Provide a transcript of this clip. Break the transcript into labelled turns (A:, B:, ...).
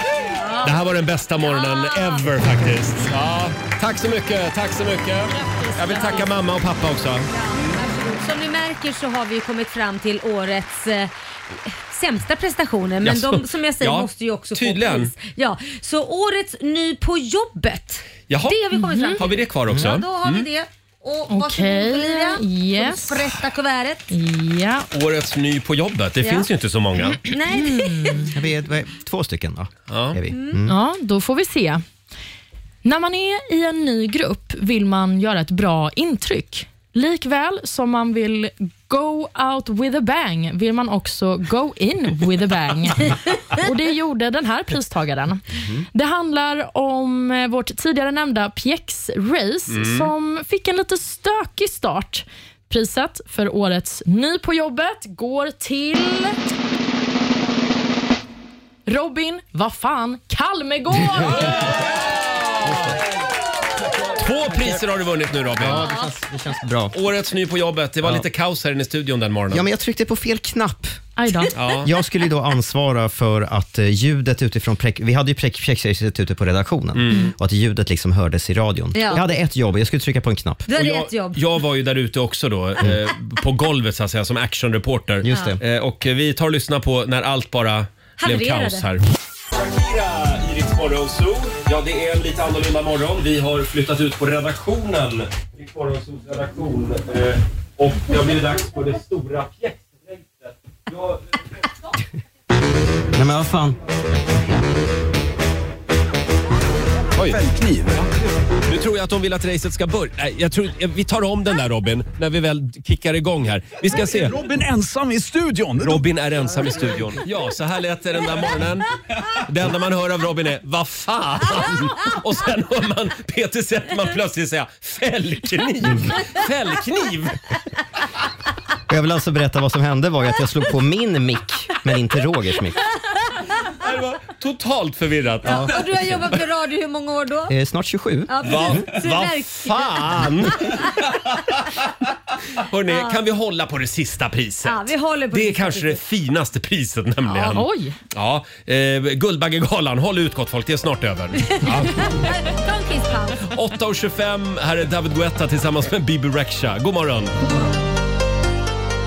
A: det här var den bästa morgonen ever faktiskt. Ja, tack så mycket, tack så mycket. Jag vill tacka mamma och pappa också.
B: Som ni märker så har vi ju kommit fram till årets eh, sämsta prestationer men
A: Jaså?
B: de som jag säger
A: Ja,
B: måste ju också
A: tydligen.
B: få pris. Ja, så årets ny på jobbet.
A: Jaha.
B: Det har vi kommit fram till.
A: Mm. Har vi det kvar också?
B: Ja, då har
A: Mm.
B: vi det. Och
C: Okej,
B: varsågod Olivia.
C: yes.
B: Får du Sprätta kuvertet.
C: Ja.
A: Årets ny på jobbet, det
B: Ja. Mm.
A: finns ju inte så många.
B: Nej.
D: Vi är, vi är två stycken då.
A: Ja.
D: Är vi. Mm.
C: Ja, då får vi se. När man är i en ny grupp vill man göra ett bra intryck. Likväl som man vill go out with a bang vill man också go in with a bang. Och Det gjorde den här pristagaren. Det handlar om eh, vårt tidigare nämnda pjäxrace
E: Mm.
C: som fick en lite stökig start. Priset för årets ny på jobbet går till Robin, vad fan, Kalmegård!
A: Två priser har du vunnit nu Robin.
D: Ja, det känns, det känns bra.
A: Årets ny på jobbet, det var lite kaos här inne i studion den morgonen.
D: Ja, men jag tryckte på fel knapp.
C: Aj då.
A: Ja.
D: Jag skulle ju då ansvara för att eh, ljudet utifrån prek- Vi hade ju prek- Pjäxhuset ute på redaktionen och att ljudet liksom hördes i radion.
B: Ja.
D: Jag hade ett jobb, jag skulle trycka på en knapp.
B: Du hade
A: Och jag,
B: ett jobb.
A: Jag var ju där ute också då, eh, på golvet så att säga, som actionreporter.
D: Just
A: Eh, och vi tar och lyssnar på när allt bara blev
F: Havererade.
A: kaos här. Shakira i Rix Morgon Zoo. Ja, det är en lite annorlunda morgon. Vi har flyttat ut på redaktionen. Rix Morgon Zoos redaktion. Eh, och det har blivit dags för det stora pjäxracet. Jag-
D: Nej men vad fan.
A: Oj. Nu tror jag att de vill att racet ska börja. Nej, jag tror, vi tar om den där Robin, när vi väl kickar igång här. Vi ska se.
G: Robin ensam i studion.
A: Robin är ensam i studion. Ja, så här lät det den där morgonen. Det enda man hör av Robin är “Vad fan?” och sen hör man Peter Settman plötsligt säga “Fällkniv! Fällkniv!”
D: Och jag vill alltså berätta vad som hände var ju att jag slog på min mick, men inte Rogers mick.
A: Det var totalt förvirrat.
D: Ja.
B: Och du har jobbat med radio hur många år då?
D: Eh, snart 27.
B: Ja, precis. Så det
A: Vad
B: märks.
A: fan! Hörrni,
B: Ja.
A: kan vi hålla på det sista priset?
B: Ja, vi håller på
A: det är
B: sista
A: kanske det finaste priset nämligen.
B: Ja. Oj.
A: Ja, eh, Guldbaggegalan, håll ut gott folk, det är snart över. Ja.
B: Ta en kiss, Paul.
A: 8.25, här är David Guetta tillsammans med Bibi Rexha. God morgon! Ja.